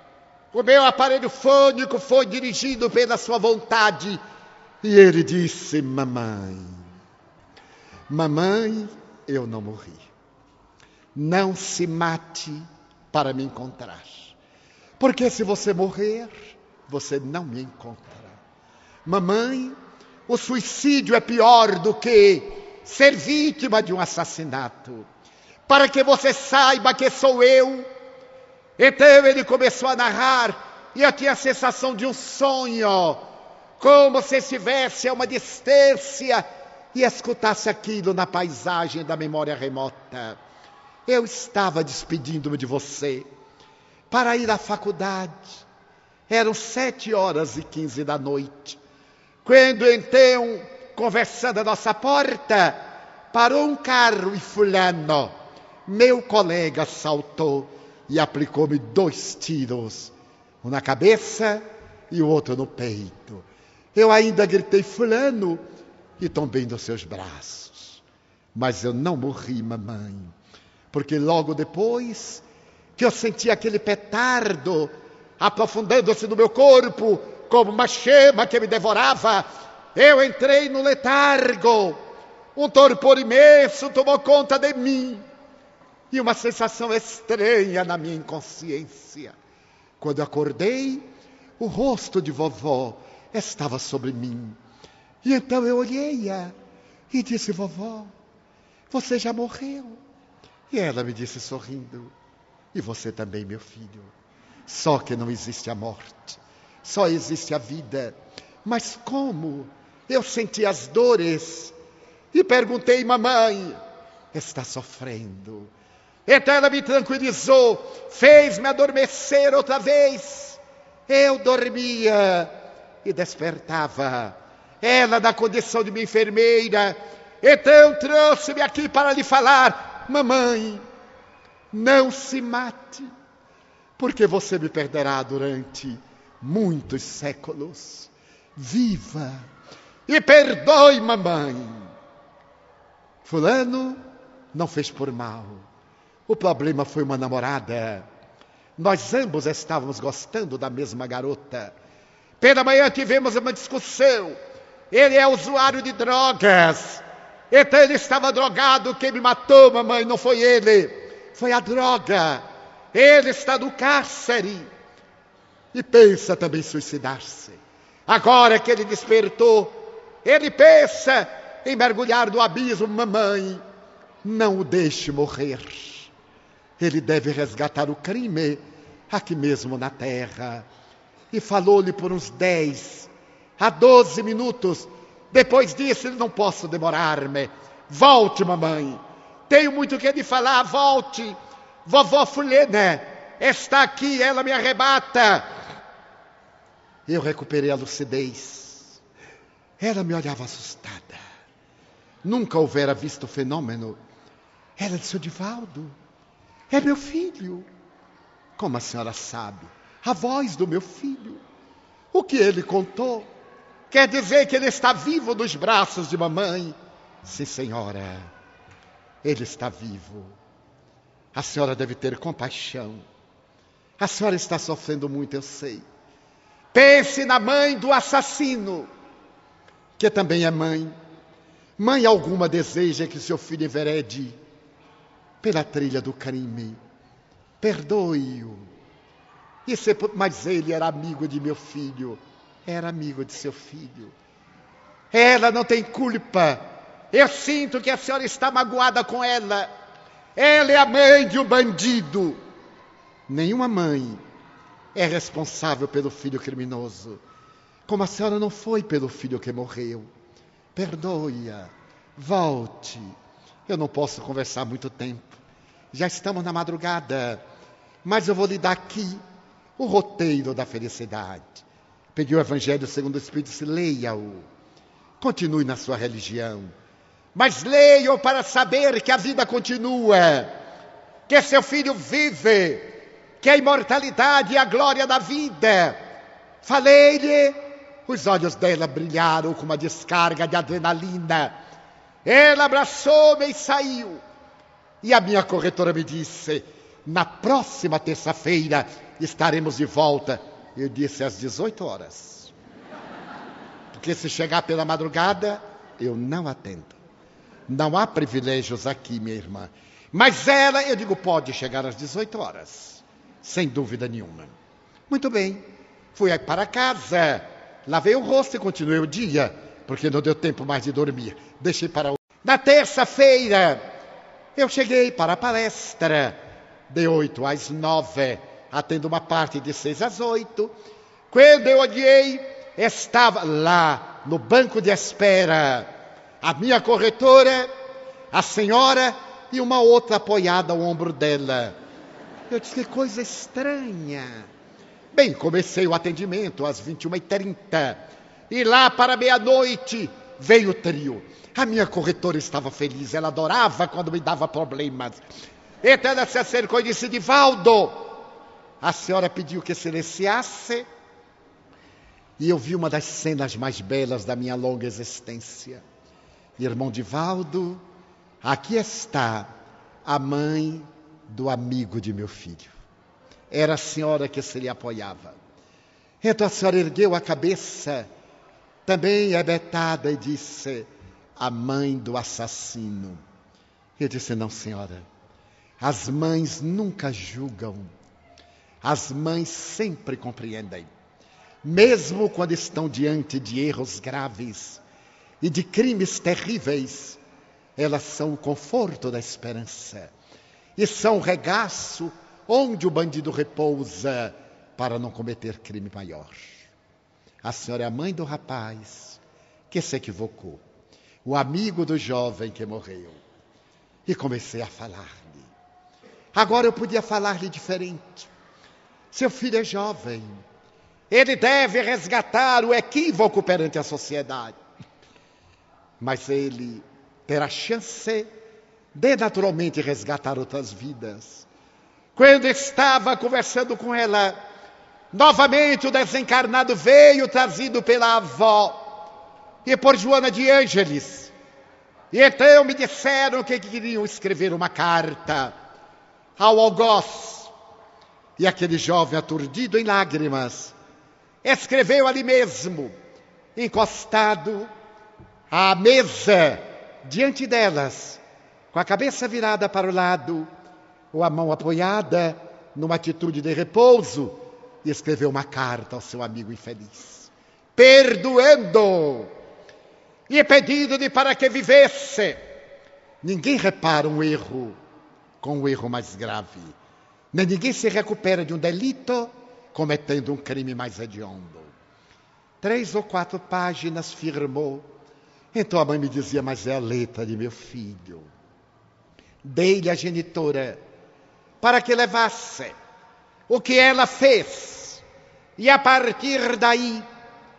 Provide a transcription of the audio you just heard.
O meu aparelho fônico foi dirigido pela sua vontade. E ele disse: Mamãe, mamãe, eu não morri. Não se mate para me encontrar. Porque se você morrer, você não me encontra. Mamãe, o suicídio é pior do que ser vítima de um assassinato. Para que você saiba que sou eu. Então ele começou a narrar e eu tinha a sensação de um sonho, como se estivesse a uma distância e escutasse aquilo na paisagem da memória remota. Eu estava despedindo-me de você para ir à faculdade. Eram sete horas e quinze da noite. Quando então, conversando à nossa porta, parou um carro e fulano, meu colega, saltou e aplicou-me dois tiros, um na cabeça e o outro no peito. Eu ainda gritei, fulano, e tombei nos seus braços. Mas eu não morri, mamãe, porque logo depois que eu sentia aquele petardo aprofundando-se no meu corpo, como uma chama que me devorava. Eu entrei no letargo. Um torpor imenso tomou conta de mim. E uma sensação estranha na minha inconsciência. Quando acordei, o rosto de vovó estava sobre mim. E então eu olhei-a e disse: Vovó, você já morreu. E ela me disse sorrindo: e você também, meu filho. Só que não existe a morte, só existe a vida. Mas como? Eu senti as dores e perguntei, mamãe, está sofrendo? Então ela me tranquilizou, fez-me adormecer outra vez. Eu dormia e despertava. Ela, da condição de minha enfermeira, então trouxe-me aqui para lhe falar: Mamãe, não se mate, porque você me perderá durante muitos séculos. Viva e perdoe, mamãe. Fulano não fez por mal. O problema foi uma namorada. Nós ambos estávamos gostando da mesma garota. Pela manhã tivemos uma discussão. Ele é usuário de drogas. Então ele estava drogado. Quem me matou, mamãe, não foi ele foi a droga. Ele está no cárcere. e pensa também suicidar-se. Agora que ele despertou, ele pensa em mergulhar no abismo, mamãe. Não o deixe morrer. Ele deve resgatar o crime aqui mesmo na terra. E falou-lhe por uns dez a doze minutos. Depois disso, ele não posso demorar-me. Volte, mamãe. Tenho muito que lhe falar, volte. Vovó Fulena está aqui, ela me arrebata. Eu recuperei a lucidez. Ela me olhava assustada. Nunca houvera visto o fenômeno. Ela disse: Divaldo, é meu filho. Como a senhora sabe? A voz do meu filho. O que ele contou? Quer dizer que ele está vivo nos braços de mamãe? Sim, senhora. Ele está vivo. A senhora deve ter compaixão. A senhora está sofrendo muito, eu sei. Pense na mãe do assassino, que também é mãe. Mãe alguma deseja que seu filho enverede pela trilha do crime. Perdoe-o. Mas ele era amigo de meu filho, era amigo de seu filho. Ela não tem culpa. Eu sinto que a senhora está magoada com ela. Ela é a mãe de um bandido. Nenhuma mãe é responsável pelo filho criminoso, como a senhora não foi pelo filho que morreu. Perdoe-a, volte. Eu não posso conversar muito tempo. Já estamos na madrugada, mas eu vou lhe dar aqui o roteiro da felicidade. Peguei o Evangelho segundo o Espírito e leia-o. Continue na sua religião. Mas leia-o para saber que a vida continua, que seu filho vive, que a imortalidade e a glória da vida. Falei-lhe, os olhos dela brilharam com uma descarga de adrenalina. Ela abraçou-me e saiu. E a minha corretora me disse: na próxima terça-feira estaremos de volta. Eu disse às 18 horas. Porque se chegar pela madrugada, eu não atendo. Não há privilégios aqui, minha irmã. Mas ela, eu digo, pode chegar às 18 horas sem dúvida nenhuma. Muito bem, fui para casa, lavei o rosto e continuei o dia, porque não deu tempo mais de dormir. Deixei para. Na terça-feira, eu cheguei para a palestra, de oito às nove, atendo uma parte de seis às oito. Quando eu olhei, estava lá, no banco de espera, a minha corretora, a senhora e uma outra apoiada ao ombro dela. Eu disse, que coisa estranha. Bem, comecei o atendimento às 21h30. E lá para meia-noite veio o trio. A minha corretora estava feliz, ela adorava quando me dava problemas. Então ela se acercou e disse: Divaldo, a senhora pediu que silenciasse. E eu vi uma das cenas mais belas da minha longa existência. Irmão Divaldo, aqui está a mãe do amigo de meu filho. Era a senhora que se lhe apoiava. Então a senhora ergueu a cabeça, também abetada, e disse: A mãe do assassino. Eu disse: Não, senhora. As mães nunca julgam. As mães sempre compreendem. Mesmo quando estão diante de erros graves e de crimes terríveis, elas são o conforto da esperança e são regaço onde o bandido repousa para não cometer crime maior. A senhora é a mãe do rapaz que se equivocou, o amigo do jovem que morreu. E comecei a falar-lhe. Agora eu podia falar-lhe diferente. Seu filho é jovem. Ele deve resgatar o equívoco perante a sociedade. Mas ele terá chance de naturalmente resgatar outras vidas. Quando estava conversando com ela, novamente o desencarnado veio trazido pela avó e por Joana de Ângeles. E então me disseram que queriam escrever uma carta ao algoz. E aquele jovem aturdido em lágrimas escreveu ali mesmo, encostado à mesa diante delas, com a cabeça virada para o lado ou a mão apoiada numa atitude de repouso, e escreveu uma carta ao seu amigo infeliz, perdoando e pedindo-lhe para que vivesse. Ninguém repara um erro com um erro mais grave, nem ninguém se recupera de um delito cometendo um crime mais hediondo. Três ou quatro páginas firmou. Então a mãe me dizia, mas é a letra de meu filho. Dei-lhe a genitora para que levasse o que ela fez. E a partir daí,